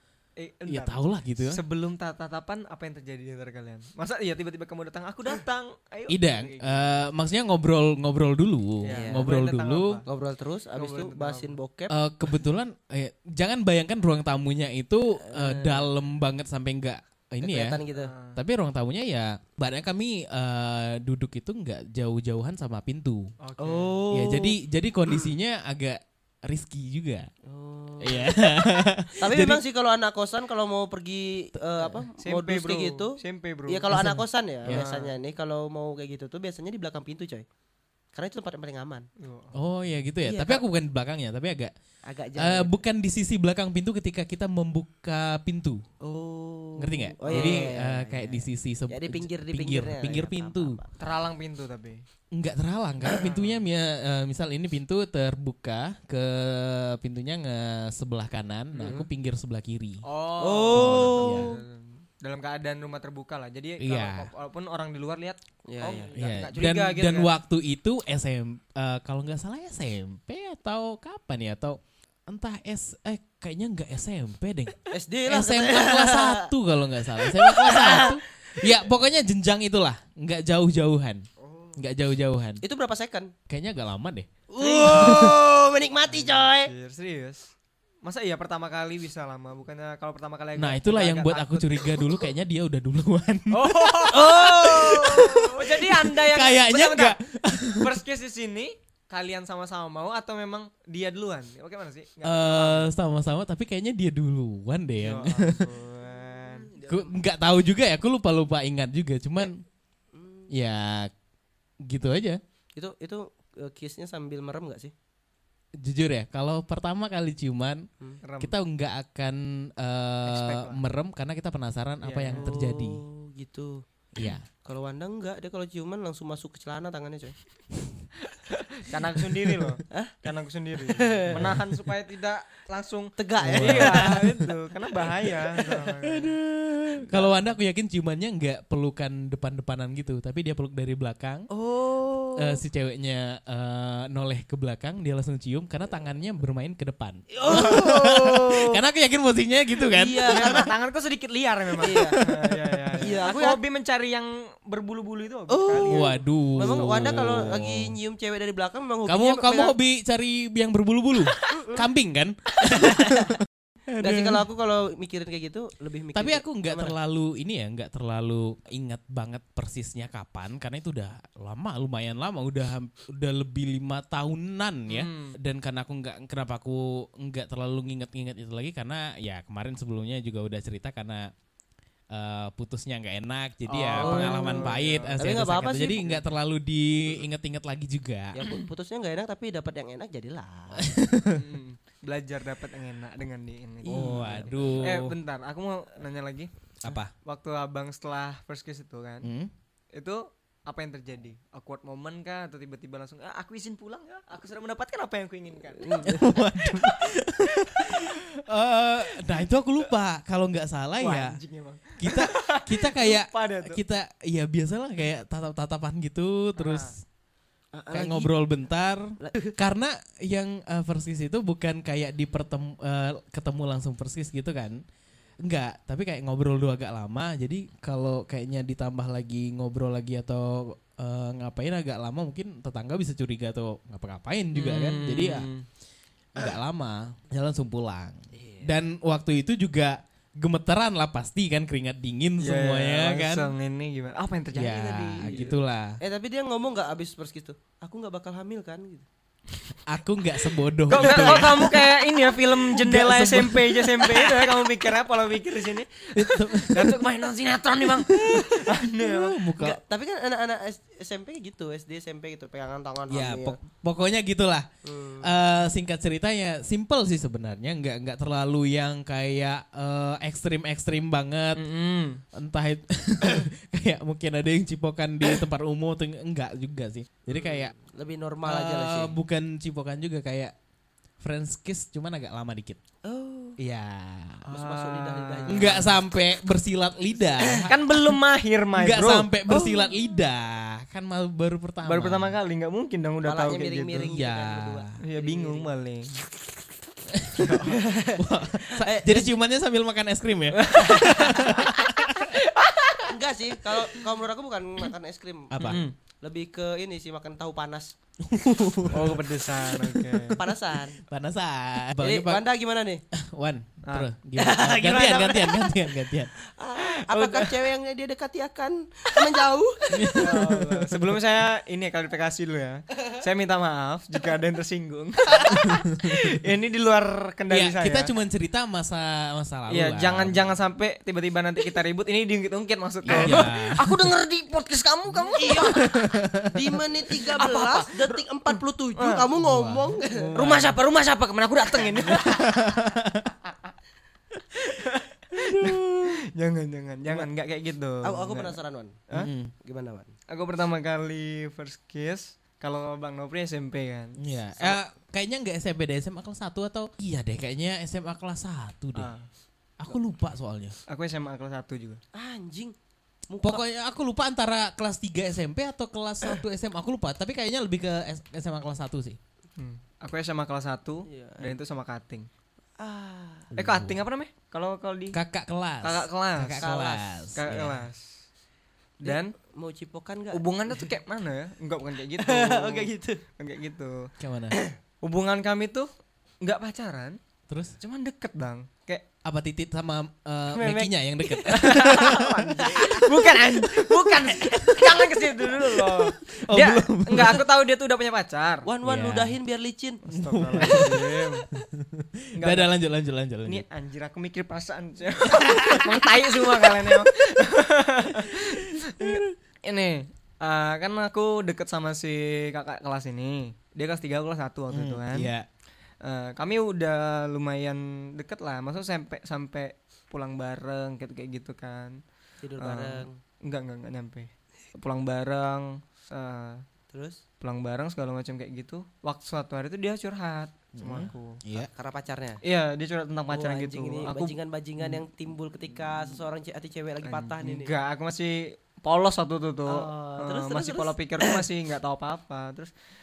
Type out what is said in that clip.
Eh, ya entar. tau lah gitu. Sebelum tat- tatapan apa yang terjadi di antara kalian? Masa iya tiba-tiba kamu datang, aku datang. Ayo. Idang, Kayak gitu. eh maksudnya ngobrol-ngobrol dulu, Iya. ngobrol Ngobrolin tentang dulu. apa? ngobrol terus abis Ngobrolin itu tentang bahasin bokep Eh, kebetulan eh, jangan bayangkan ruang tamunya itu eh, dalam banget sampai enggak ini ya. kelihatan gitu Tapi ruang tamunya ya, badannya kami eh, duduk itu nggak jauh-jauhan sama pintu. Oke. oh Ya jadi jadi kondisinya agak risky juga. Oh. Iya. tapi memang sih kalau anak kosan kalau mau pergi eh, apa SMP, modus bro. kayak gitu SMP, bro. kan? Iya kalau anak kosan ya Ya. biasanya nih kalau mau kayak gitu tuh biasanya di belakang pintu coy. Karena itu tempat yang paling aman. Oh. Oh ya gitu ya. Iya, tapi Kak. aku bukan di belakangnya, tapi agak Agak eh, jauh. bukan di sisi belakang pintu ketika kita membuka pintu. oh. Ngerti nggak? Oh, iya, Jadi iya, iya, eh, kayak iya. di sisi seb- Ya, di pinggir di pinggir, pinggirnya. pinggir Iya, pintu. paham, paham, Terhalang pintu tapi. Enggak terhalang karena pintunya mia- eh, misal ini pintu terbuka ke pintunya nge sebelah kanan, Hmm. nah aku pinggir sebelah kiri. Oh. Iya, Dalam keadaan rumah terbuka lah. Jadi Iya. kalau- walaupun orang di luar lihat, paham. Iya, oh, iya. nggak- Iya, nggak dan curiga gitu dan kan. waktu itu SM eh, kalau nggak salah SMP atau kapan ya atau entah S eh kayaknya nggak SMP deh. SD lah. SMA kelas 1 kalau nggak salah. SMA kelas 1. Ya, pokoknya jenjang itulah, nggak jauh-jauhan. Nggak jauh-jauhan. Itu berapa second? Kayaknya agak lama deh. Wow, menikmati Eh. coy. Anjir, serius. Masa iya pertama kali bisa lama? Bukannya kalau pertama kali Nah, agak- itulah agak- yang agak buat aku takut. curiga dulu kayaknya dia udah duluan. Oh, oh. jadi anda yang Kayaknya Bentar, bentar. First case di sini kalian sama-sama mau atau memang dia duluan? Oke mana sih? Nggak- Eh, sama-sama tapi kayaknya dia duluan deh yang. Ya ampun. Ku- nggak tahu juga ya, aku lupa-lupa ingat juga, cuman ya gitu aja. Itu itu eh, kiss-nya sambil merem gak sih? Jujur ya, kalau pertama kali ciuman Rem. kita nggak akan eh, Expect lah. merem karena kita penasaran apa Iya. yang terjadi. Oh, gitu. Iya. Kalau Wanda enggak, dia kalau ciuman langsung masuk ke celana tangannya coy. Kan aku sendiri loh. Kan aku sendiri. Menahan supaya tidak langsung Tegak ya. Iya, itu. Karena bahaya. Kalau Wanda aku yakin ciumannya nggak pelukan depan-depanan gitu, tapi dia peluk dari belakang. Oh. Eh, si ceweknya eh, noleh ke belakang, dia langsung cium karena tangannya bermain ke depan. karena aku yakin posisinya gitu kan. Oh. Iya, Memang, tanganku sedikit liar memang. Iya. Iya, iya. Iya, Aku aku ya- hobi mencari yang berbulu-bulu itu. hobi Oh. sekali. Waduh. Memang Wanda kalau lagi nyium cewek dari belakang memang kamu hobinya kamu pegang- hobi cari yang berbulu-bulu, kambing kan? Gak sih kalau aku kalau mikirin kayak gitu lebih mikir. Tapi aku nggak Gimana? terlalu ini ya, nggak terlalu ingat banget persisnya kapan karena itu udah lama, lumayan lama, udah hamp- udah lebih lima tahunan ya. Dan karena aku nggak kenapa aku nggak terlalu nginget-nginget itu lagi karena ya kemarin sebelumnya juga udah cerita karena eh, putusnya nggak enak, jadi ya Oh, pengalaman iya. pahit. eh, Tapi saya nggak apa-apa rasakan. sih. Jadi nggak terlalu diinget-inget lagi juga. Ya pu- putusnya nggak enak tapi dapat yang enak jadilah. Hmm. belajar dapat yang enak dengan di ini. Waduh. Eh bentar, aku mau nanya lagi. Apa? Waktu abang setelah first kiss itu kan, Hmm? itu apa yang terjadi? Awkward moment kah atau tiba-tiba langsung ah, aku izin pulang ya? Aku sudah mendapatkan apa yang kuinginkan. Waduh. Eh, nah itu aku lupa. Kalau nggak salah ya, Wah, anjing emang. kita kita kayak Lupa deh tuh. kita ya biasalah kayak tatap-tatapan gitu, terus Ah, kayak ngobrol bentar. Karena yang eh, first kiss itu bukan kayak di pertem- eh, ketemu langsung first kiss gitu kan? Enggak, tapi kayak ngobrol dulu agak lama. Jadi kalau kayaknya ditambah lagi ngobrol lagi atau eh, ngapain agak lama mungkin tetangga bisa curiga atau ngapa-ngapain juga kan. Jadi ya nggak lama dia langsung pulang dan waktu itu juga gemeteran lah pasti kan keringat dingin Ya, semuanya kan langsung ini gimana? Apa yang terjadi ya gitu, tadi? gitulah Eh tapi dia ngomong nggak abis first kiss tuh. Aku nggak bakal hamil kan gitu. aku nggak sebodoh Kok, itu ya. kok kamu kayak ini ya film jendela Gitu Nggak SMP aja SMP itu ya kamu pikir apa lo pikir di sini? Datuk main nonton sinetron nih bang. Aneh ya, emang. muka Nggak, tapi kan anak-anak S- SMP gitu, SD SMP gitu pegangan tangan ya hamil. pok- pokoknya gitulah Hmm. Eh, singkat ceritanya simple sih sebenarnya nggak nggak terlalu yang kayak ekstrim ekstrim banget Hmm. entah itu kayak mungkin ada yang cipokan di tempat umum atau enggak juga sih jadi kayak Lebih normal Hmm. aja lah Eh, sih. Bukan cipokan juga kayak French kiss cuman agak lama dikit. Oh, Iya. masuk masuk lidah lidahnya. Enggak sampai bersilat lidah. Kan belum mahir my Enggak bro. Oh. sampai bersilat lidah. Kan mal- baru pertama. Baru pertama kan? kali nggak mungkin dong udah tahu Palanya kayak miring-miring Iya. gitu. gitu Iya. kan berdua. Ya bingung paling. Wah, sa- Eh, Eh, Jadi ciumannya sambil makan es krim ya? Enggak sih, kalau kalau menurut aku bukan makan es krim. Apa? Lebih ke ini sih makan tahu panas. Oh kepedesan oke. Panasan. Jadi Panasan. Bagi Pak- Wanda gimana nih? Wan, Ah. terus gimana? gantian, gantian, gantian, gantian. Ah, Apakah cewek yang dia dekati akan menjauh? Ya Allah. Sebelum saya ini klarifikasi dulu ya. Saya minta maaf jika ada yang tersinggung. ini di luar kendali Ya, saya. kita cuman cerita masa masa lalu. Iya, lah. jangan jangan sampai tiba-tiba nanti kita ribut. Ini diungkit-ungkit maksudnya. Iya. Aku denger di podcast kamu, kamu iya. Di menit 13 detik 47 kamu ngomong. Ah. Rumah siapa? Rumah siapa? Kemana aku dateng ini? jangan jangan jangan Iya. nggak kayak gitu. Aku, aku Nggak. penasaran Wan. Hah? Gimana Wan? Aku pertama kali first kiss kalau Bang Nopri SMP kan. Iya. Eh, kayaknya nggak SMP deh, SMA kelas 1 atau iya deh kayaknya SMA kelas 1 deh. Ah, Aku lupa soalnya. aku SMA kelas 1 juga. Anjing. Muka Pokoknya aku lupa antara kelas 3 SMP atau kelas 1 SMA. Aku lupa, tapi kayaknya lebih ke S- SMA kelas 1 sih. Hmm. Aku SMA kelas 1 Iya. dan itu sama kating. ah. Eh kating apa namanya? Kalau kalau di Kakak kelas. Kakak kelas. Kakak Kelas. kelas. kakak Iya. kelas. Dan mau cipokan enggak? hubungannya tuh kayak mana ya? Enggak bukan kayak gitu. Oke gitu. Kayak gitu. Kayak mana? Hubungan kami tuh enggak pacaran, Terus cuman deket, Bang. Kayak apa titit sama uh, Memek. Mekinya yang deket? bukan an- bukan jangan ke situ dulu loh. Oh, dia enggak aku tahu dia tuh udah punya pacar. Wan Wan Iya. ludahin biar licin. Ah. Astagfirullahaladzim. Enggak, Enggak ada lanjut lanjut lanjut Ini lanjut. anjir aku mikir perasaan Emang tai semua kalian emang Ini eh, Kan aku deket sama si kakak kelas ini Dia kelas 3 aku kelas 1 waktu itu kan Iya. Eh, Kami udah lumayan deket lah Maksudnya sampai sampai pulang bareng kayak, kayak gitu kan Tidur Eh, bareng. Enggak enggak enggak nyampe Pulang bareng eh, Terus Pulang bareng segala macam kayak gitu Waktu suatu hari itu dia curhat sama aku Iya. karena pacarnya. Iya dia curhat tentang Oh, pacaran Hmm. anjing gitu Ini Aku bajingan-bajingan yang timbul ketika seseorang ce- hati cewek lagi patah nih. nih. Enggak, aku masih polos waktu itu tuh. Oh, Eh, terus, terus, masih terus. pola pikirku masih nggak tahu apa-apa. Terus